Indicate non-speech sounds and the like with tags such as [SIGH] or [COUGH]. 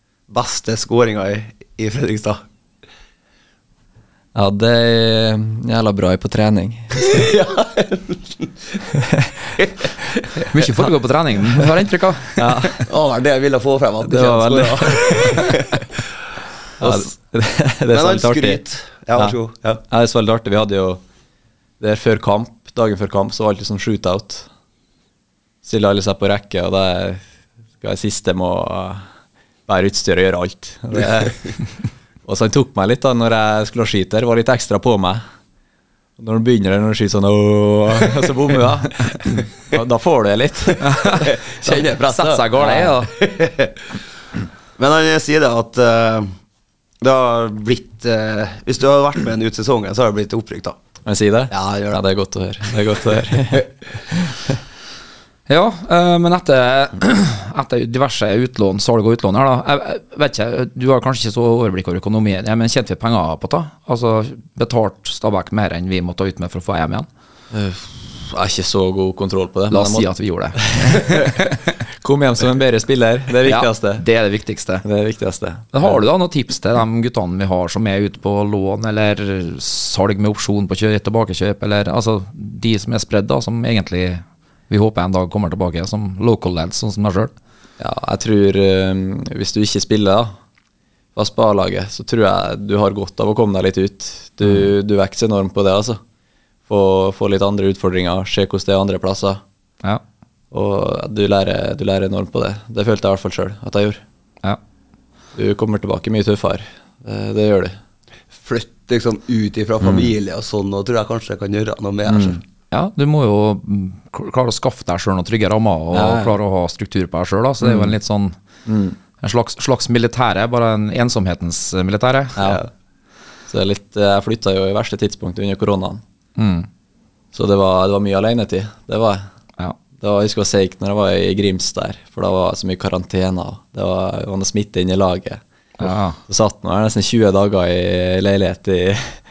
beste skåringa i, i Fredrikstad. Jeg hadde en jævla bra på trening. Mye foregår på trening, har jeg inntrykk av. [LAUGHS] Å, det er det jeg ville få frem. At Det var veldig skåret. Ja, [LAUGHS] det, det Men er så han litt artig. skryter. Ja, vær så god. Ja. Ja. Ja, det er så veldig artig. Vi hadde jo der før kamp, dagen før kamp, så var det alltid sånn shootout. Stiller alle seg på rekke, og det er- skal være siste med å bære utstyr og gjøre alt. [LAUGHS] Og det- Og så han tok meg litt da når jeg skulle skyte der, var litt ekstra på meg. Og Når han begynner der, når han skyter sånn «Åh», og så bommer jeg. Da, da får du det litt. [LAUGHS] Kjenner presset. Sett seg i gårde, ja. Men han sier det at eh, det har blitt eh, Hvis du har vært med en ut sesongen, så har det blitt opprykk, da. Kan jeg si det? Ja, gjør det. Ja, det er godt å høre. Det er godt å høre. Ja, eh, men etter, [CLEARS THROAT] etter diverse utlån, salg og utlån her, da. Jeg, jeg vet ikke, du har kanskje ikke så overblikk over økonomien, ja, men tjente vi penger på det? Altså betalt Stabæk mer enn vi måtte ut med for å få hjem igjen? Jeg har ikke så god kontroll på det. men La oss jeg si må- at vi gjorde det. [LAUGHS] Kom hjem som en bedre spiller. Det er det viktigste. Ja, det er det viktigste. Det er det viktigste. Men har du da noen tips til de guttene vi har som er ute på lån, eller salg med opsjon på kjø- tilbakekjøp, eller altså de som er spredd, da, som egentlig vi håper en dag kommer tilbake som local lads, sånn som meg sjøl? Ja, jeg tror eh, hvis du ikke spiller da, fast på A-laget, så tror jeg du har godt av å komme deg litt ut. Du, Mm. du vokser enormt på det, altså. Få, få litt andre utfordringer, se hvordan det er andre plasser. Ja. Og du lærer, du lærer enormt på det. Det følte jeg i hvert fall sjøl at jeg gjorde. ja. Du kommer tilbake mye tøffere. Det, det gjør du. Flytt liksom ut ifra familie og sånn, og tror jeg kanskje jeg kan gjøre noe med det. Ja, du må jo mm, kl- klare å skaffe deg sjøl noen trygge rammer, og klare å ha struktur på deg sjøl, så det er jo Mm. en litt sånn En slags, slags militære, bare en ensomhetens eh, militære. Ja. Så det er litt, jeg flytta jo i verste tidspunkt under koronaen. Mm. Så det var, det var mye alenetid. Det var jeg. Ja. Det var, jeg husker det var seigt når jeg var i Grims der, for da var det så mye karantene. og Det var, det var noe smitte inne i laget. Ja. Så satt man her nesten 20 dager i leilighet i